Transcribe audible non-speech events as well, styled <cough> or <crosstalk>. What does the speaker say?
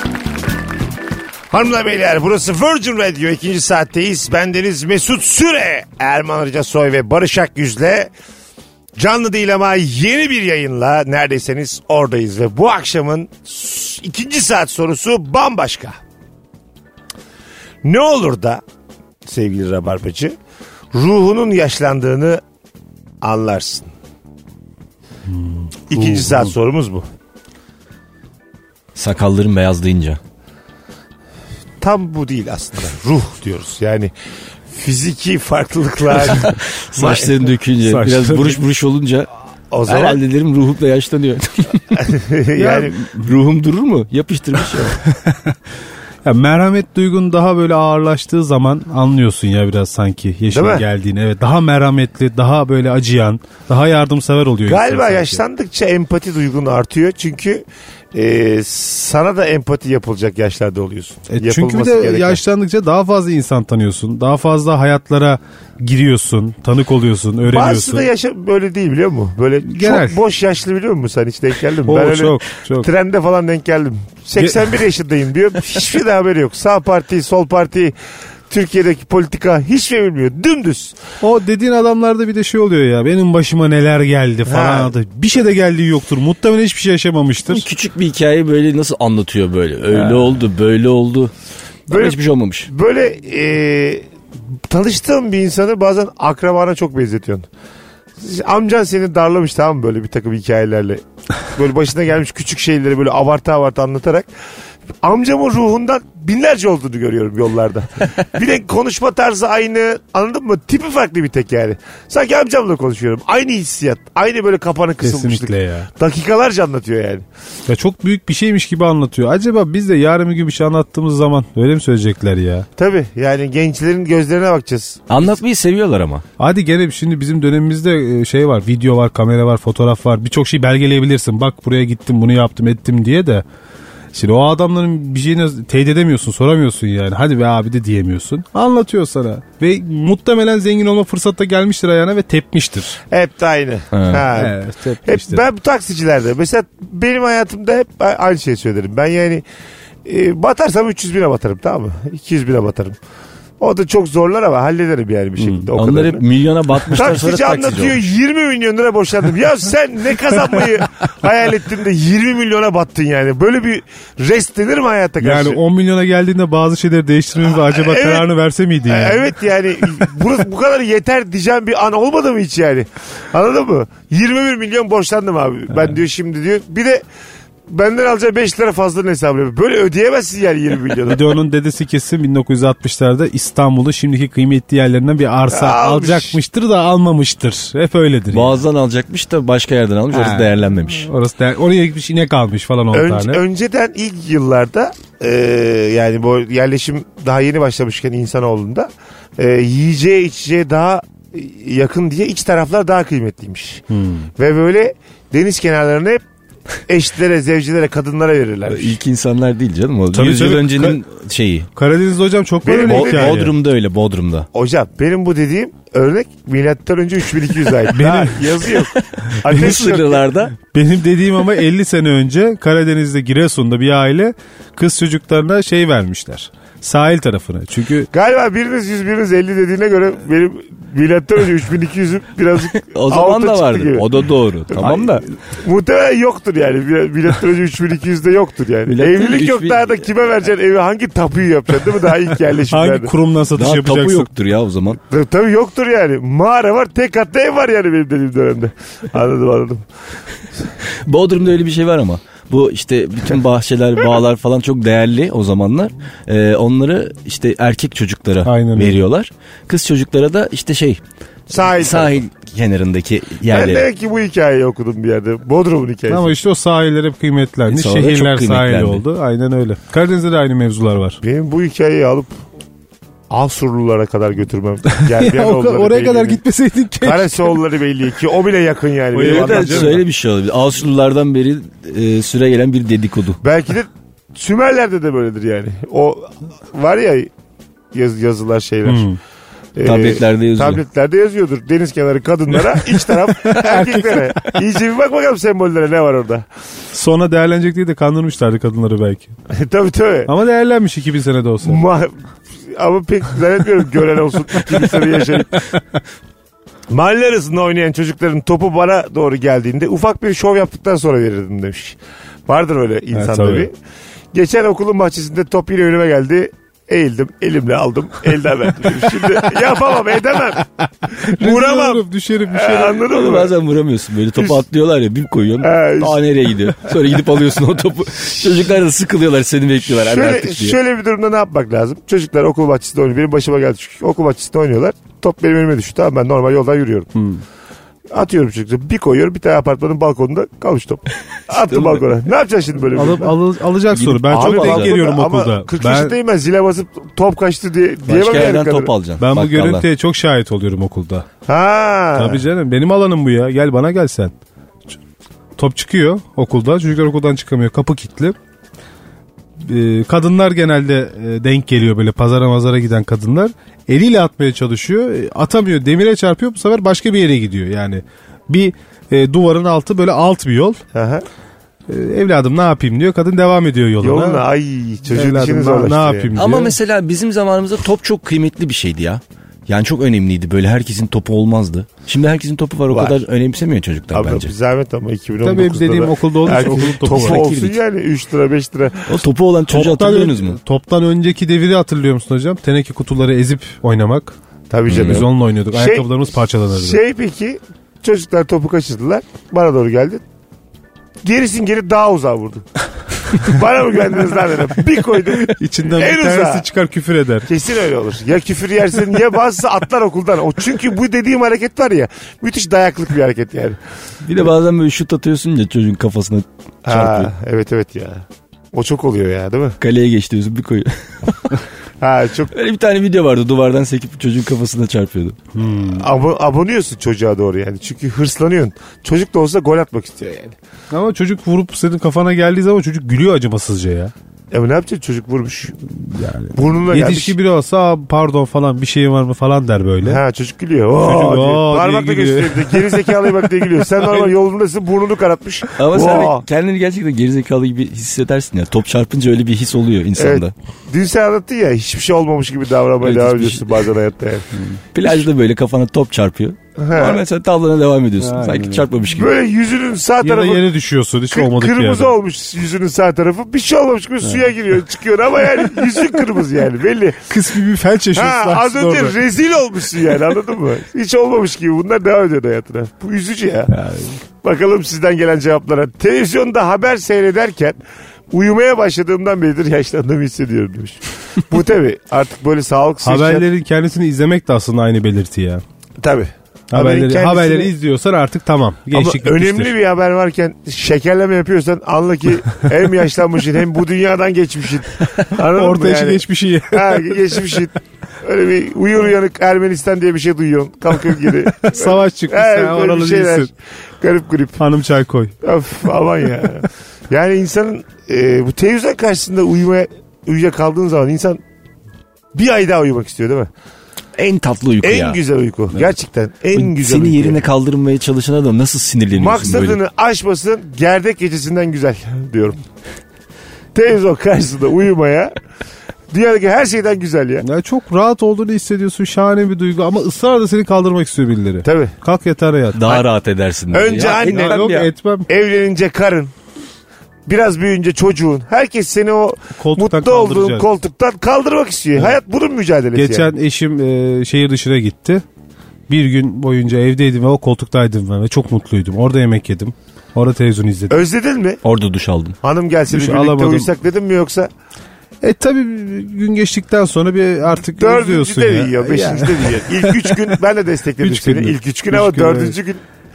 Hanımlar beyler burası Virgin Radio ikinci saatteyiz. Bendeniz Mesut Süre, Erman Arıca Soy ve Barış Akyüz'le canlı değil ama yeni bir yayınla neredeyseniz oradayız. Ve bu akşamın ikinci saat sorusu bambaşka. Ne olur da sevgili Rabarbacı ruhunun yaşlandığını anlarsın. İkinci saat sorumuz bu. Sakalların beyazlayınca. Tam bu değil aslında. Ruh diyoruz. Yani fiziki farklılıklar. <laughs> Saçların dökünce Saçların- biraz buruş buruş olunca o zaman herhalde derim ruhum da yaşlanıyor. <laughs> yani ruhum durur mu? Yapıştırmış ya. <laughs> Ya merhamet duygun daha böyle ağırlaştığı zaman anlıyorsun ya biraz sanki Değil yaşın mi? geldiğini. Evet daha merhametli, daha böyle acıyan, daha yardımsever oluyor. galiba yaşlandıkça empati duygun artıyor. Çünkü e, sana da empati yapılacak yaşlarda oluyorsun. E, çünkü bir de gereken. yaşlandıkça daha fazla insan tanıyorsun. Daha fazla hayatlara giriyorsun, tanık oluyorsun, Bazısı öğreniyorsun. da yaşa böyle değil biliyor musun? Böyle Genel. çok boş yaşlı biliyor musun sen hiç denk geldin mi? <laughs> Oo, ben öyle çok, çok. trende falan denk geldim. 81 yaşındayım diyor. <laughs> Hiçbir de haberi yok. Sağ parti, sol parti, Türkiye'deki politika hiçbir şey bilmiyor. Dümdüz. O dediğin adamlarda bir de şey oluyor ya. Benim başıma neler geldi falan. Ha. adı. Bir şey de geldiği yoktur. Muhtemelen hiçbir şey yaşamamıştır. Küçük bir hikaye böyle nasıl anlatıyor böyle. Öyle oldu böyle oldu. Böyle Böyle- hiçbir şey olmamış. Böyle e, tanıştığın bir insanı bazen akrabana çok benzetiyorsun. Amcan seni darlamış tamam mı böyle bir takım hikayelerle. Böyle başına gelmiş küçük şeyleri böyle abartı abartı anlatarak. Amcamın ruhundan binlerce olduğunu görüyorum yollarda. <laughs> bir de konuşma tarzı aynı anladın mı? Tipi farklı bir tek yani. Sanki amcamla konuşuyorum. Aynı hissiyat. Aynı böyle kapanı kısılmışlık. Kesinlikle ya. Dakikalarca anlatıyor yani. Ya çok büyük bir şeymiş gibi anlatıyor. Acaba biz de yarın bir gün bir şey anlattığımız zaman öyle mi söyleyecekler ya? Tabii yani gençlerin gözlerine bakacağız. Anlatmayı seviyorlar ama. Hadi gene şimdi bizim dönemimizde e, şey var, video var, kamera var, fotoğraf var. Birçok şey belgeleyebilirsin. Bak buraya gittim, bunu yaptım, ettim diye de. Şimdi o adamların bir şeyini teyit edemiyorsun, soramıyorsun yani. Hadi be abi de diyemiyorsun. Anlatıyor sana. Ve muhtemelen zengin olma fırsatı da gelmiştir ayağına ve tepmiştir. Hep de aynı. Ha. Evet, Hep ben bu taksicilerde mesela benim hayatımda hep aynı şeyi söylerim. Ben yani e, batarsam 300 bine batarım tamam mı? 200 bine batarım. O da çok zorlar ama hallederim yani bir şekilde. O Onlar kadarını. hep milyona batmışlar sonra Taksici taksici anlatıyor olmuş. 20 milyon lira boşandım. Ya sen ne kazanmayı <laughs> hayal ettin de 20 milyona battın yani. Böyle bir rest denir mi hayata karşı? Yani 10 milyona geldiğinde bazı şeyleri değiştirmemiz ve acaba evet. kararını verse miydin yani? Evet yani burası bu kadar yeter diyeceğim bir an olmadı mı hiç yani? Anladın mı? 21 milyon borçlandım abi. Ben diyor şimdi diyor. Bir de benden alacağı 5 lira fazla hesabı yapıyor. Böyle ödeyemezsin yani 20 <laughs> milyonu. Bir de onun dedesi kesin 1960'larda İstanbul'u şimdiki kıymetli yerlerinden bir arsa Almış. alacakmıştır da almamıştır. Hep öyledir. yani. Boğaz'dan alacakmış da başka yerden almış. Orası Ha. değerlenmemiş. Orası da, oraya gitmiş inek almış falan 10 Önce- tane. önceden ilk yıllarda e, yani bu yerleşim daha yeni başlamışken insanoğlunda e, yiyeceğe içeceğe daha yakın diye iç taraflar daha kıymetliymiş. Ve böyle deniz kenarlarını hep eşlere, zevcilere, kadınlara verirler. İlk insanlar değil canım. O Tabii, 100 yıl tabii. öncenin şeyi. Karadeniz'de hocam çok var Benim öyle o- hikaye. Bodrum'da öyle Bodrum'da. Hocam benim bu dediğim örnek milattan önce 3200 ait. Daha yazı yok. Ateş yok. Mısırlılarda Benim dediğim ama 50 sene önce Karadeniz'de Giresun'da bir aile kız çocuklarına şey vermişler. Sahil tarafına. Çünkü Galiba biriniz 100 biriniz 50 dediğine göre benim milattan önce 3200'üm birazcık <laughs> o zaman da vardı. gibi. O da doğru. Tamam da. Muhtemelen yoktur yani. Milattan önce 3200'de yoktur yani. Milattan Evlilik yok 3000 daha da kime vereceksin evi hangi tapuyu yapacaksın değil mi daha ilk hangi yerleşimlerde. kurumdan satış Daha tapu yapacaksın? yoktur ya o zaman. Tabii, tabii yoktur yani. Mağara var tek katlı ev var yani benim dediğim dönemde. Anladım anladım. Bodrum'da öyle bir şey var ama. Bu işte bütün bahçeler, <laughs> bağlar falan çok değerli o zamanlar. Ee, onları işte erkek çocuklara Aynen öyle. veriyorlar. Kız çocuklara da işte şey Sahil. sahil kenarındaki Ben yerlere. demek ki bu hikayeyi okudum bir yerde. Bodrum'un hikayesi. Ama işte o sahiller hep kıymetlendi. Sonra da çok Şehirler sahil oldu. Aynen öyle. Karadeniz'de de aynı mevzular var. Benim bu hikayeyi alıp Asurlulara kadar götürmem. <laughs> Ya, o- oraya kadar gitmeseydin keşke. Karasoğulları Beyliği ki o bile yakın yani. O şöyle bir şey olabilir. Avusturlulardan beri e, süre gelen bir dedikodu. Belki de Sümerler'de de böyledir yani. O var ya yaz, yazılar şeyler. Hmm. e, Tabletlerde yazıyor. Tabletlerde yazıyordur. Deniz kenarı kadınlara, <laughs> iç taraf erkeklere. İyice bir bak bakalım sembollere ne var orada. Sonra değerlenecek diye de kandırmışlardı kadınları belki. <laughs> tabii tabii. Ama değerlenmiş 2000 senede olsa. Ma- ama pek zannetmiyorum gören olsun. <laughs> İkinci sene yaşayıp. Mahalle arasında oynayan çocukların topu bana doğru geldiğinde ufak bir şov yaptıktan sonra verirdim demiş. Vardır öyle insan tabii. tabii. Geçen okulun bahçesinde top yine önüme geldi. Eğildim, elimle aldım, elden verdim. Şimdi yapamam, edemem. Vuramam. Olurum, düşerim Ee, düşerim. anladın mı? bazen vuramıyorsun. Böyle topu atlıyorlar ya bir koyuyorsun. Ha, Daha nereye gidiyor? Sonra gidip alıyorsun o topu. <laughs> Çocuklar da sıkılıyorlar seni bekliyorlar. Şöyle, artık diye. şöyle bir durumda ne yapmak lazım? Çocuklar okul bahçesinde oynuyor. Benim başıma geldi çünkü. Okul bahçesinde oynuyorlar. Top benim önüme düştü. Tamam ben normal yoldan yürüyorum. Hmm. Atıyorum çocukları. Bir koyuyorum bir tane apartmanın balkonunda kalmış top. <laughs> Attım mi? balkona. Ne yapacaksın şimdi böyle bir Alıp, durumda? alı- alacak soru. Ben Abi çok denk balkonda geliyorum ama okulda. 40 Ben, yaşındayım ben zile basıp top kaçtı diye diyemem Başka yani yerden kadına. top alacaksın. ben bu Bakkaldan. görüntüye çok şahit oluyorum okulda. Ha. Tabii canım benim alanım bu ya. Gel bana gel sen. Top çıkıyor okulda. Çocuklar okuldan çıkamıyor. Kapı kilitli. Ee, kadınlar genelde e, denk geliyor böyle pazara mazara giden kadınlar. Eliyle atmaya çalışıyor. E, Atamıyor. Demire çarpıyor. Bu sefer başka bir yere gidiyor. Yani bir e, duvarın altı böyle alt bir yol. Aha. E, evladım ne yapayım diyor. Kadın devam ediyor yoluna. Yoluna ay çocuğun işini Evladım ne, zorlaştırıyor. ne yapayım Ama diyor. mesela bizim zamanımızda top çok kıymetli bir şeydi ya. Yani çok önemliydi. Böyle herkesin topu olmazdı. Şimdi herkesin topu var. O Var. kadar önemsemiyor çocuklar Abi bence. bir zahmet ama 2019'da Tabii benim dediğim da okulda erkek okulun topu topu var. olsun Fakirdik. yani 3 lira 5 lira. O topu olan çocuğu hatırlıyorsunuz ön- mu? Toptan önceki deviri hatırlıyor musun hocam? Teneke kutuları ezip oynamak. Tabii canım. Biz onunla oynuyorduk. Şey- Ayakkabılarımız parçalanırdı. Şey peki çocuklar topu kaçırdılar. Bana doğru geldi. Gerisin geri daha uzağa vurdu. <laughs> <laughs> Bana mı güvendiniz lan dedim. Bir koydum. İçinden En bir tanesi uzağa. çıkar küfür eder. Kesin öyle olur. Ya küfür yersin ya bazısı atlar okuldan. O çünkü bu dediğim hareket var ya müthiş dayaklık bir hareket yani. Bir de bazen böyle şut atıyorsun ya çocuğun kafasına çarpıyor. Ha, evet evet ya. O çok oluyor ya değil mi? Kaleye geç diyorsun bir koyuyor. <laughs> Ha çok Öyle bir tane video vardı duvardan sekip çocuğun kafasına çarpıyordu. abo, abonuyorsun çocuğa doğru yani. Çünkü hırslanıyorsun. Çocuk da olsa gol atmak istiyor yani. Ama çocuk vurup senin kafana geldiği zaman çocuk gülüyor acımasızca ya. Ama ne yapacaksın çocuk vurmuş. Yani Burnuna gelmiş. yetişki biri olsa "Aa, pardon falan bir şeyin var mı falan der böyle. Ha çocuk gülüyor. Oo, Çocuk. "Oo" diye Parmakla gülüyor. gösteriyor. bir de. Geri zekalıya bak diye gülüyor. Sen normal yolundasın burnunu karartmış. Ama sen Oo. kendini gerçekten gerizekalı gibi hissedersin ya. Top çarpınca öyle bir his oluyor insanda. Evet. Dün sen anlattın ya hiçbir şey olmamış gibi davranmaya Evet, devam hiçbir ediyorsun bazen hayatta yani. Plajda böyle kafana top çarpıyor. Normal sen tavlana devam ediyorsun. Aynen. Sanki çarpmamış gibi. Böyle yüzünün sağ Ya da tarafı yere düşüyorsun hiç olmadık bir kırmızı yerde. olmuş yüzünün sağ tarafı. Bir şey olmamış gibi suya giriyor çıkıyor ama yani yüzün kırmızı yani belli. Kısmi bir felç yaşıyorsun. Ha, az önce orada. rezil olmuşsun yani anladın mı? Hiç olmamış gibi bunlar devam ediyor hayatına. Bu üzücü ya. Bakalım sizden gelen cevaplara. Televizyonda haber seyrederken uyumaya başladığımdan beridir yaşlandığımı hissediyorum demiş. Bu tabi artık böyle sağlık Haberlerin kendisini izlemek de aslında aynı belirti ya. Tabi. Haberleri, haberleri izliyorsan artık tamam. Ama Gençlik önemli bitmiştir. bir haber varken şekerleme yapıyorsan anla ki <laughs> hem yaşlanmışsın hem bu dünyadan geçmişsin. Anladın Orta yaşı yani? geçmiş iyi. Ha, geçmişsin. Öyle bir uyur uyanık Ermenistan diye bir şey duyuyorsun. Kalkıyor geri. <laughs> Savaş çıkmış Evet, sen oralı değilsin. Garip grip. Hanım çay koy. Of aman ya. Yani insanın e, bu televizyon karşısında uyumaya uyuyakaldığın zaman insan bir ay daha uyumak istiyor değil mi? En tatlı uyku En ya. güzel uyku. Gerçekten en güzel Seni uyku. yerine kaldırmaya çalışan adam nasıl sinirleniyorsun böyle? Maksadını aşmasın gerdek gecesinden güzel <laughs> diyorum. Televizyon karşısında uyumaya dünyadaki her şeyden güzel ya. Ya çok rahat olduğunu hissediyorsun. Şahane bir duygu ama ısrarla seni kaldırmak istiyor birileri. Tabii. Kalk yatağına yat. Daha rahat edersin. böyle. Önce Ya anne- etmem Ya yok ya. etmem. Evlenince karın. Biraz büyüyünce çocuğun. Herkes seni o Koltuktan mutlu olduğun kaldıracak. koltuktan kaldırmak istiyor. Hayat bunun mücadelesi Geçen yani. eşim e, şehir dışına gitti. Bir gün boyunca evdeydim ve o koltuktaydım ben ve çok mutluydum. Orada yemek yedim. Orada televizyon izledim. Özledin mi? Orada duş aldım. Hanım gelsin Duş birlikte alamadım. uyusak dedim mi yoksa? E tabi gün geçtikten sonra bir artık Dördüncü özlüyorsun de ya. yiyor, beşinci de yiyor. İlk üç gün ben de destekledim Üç seni. gün mü? İlk üç gün Üç ama gün, dördüncü gün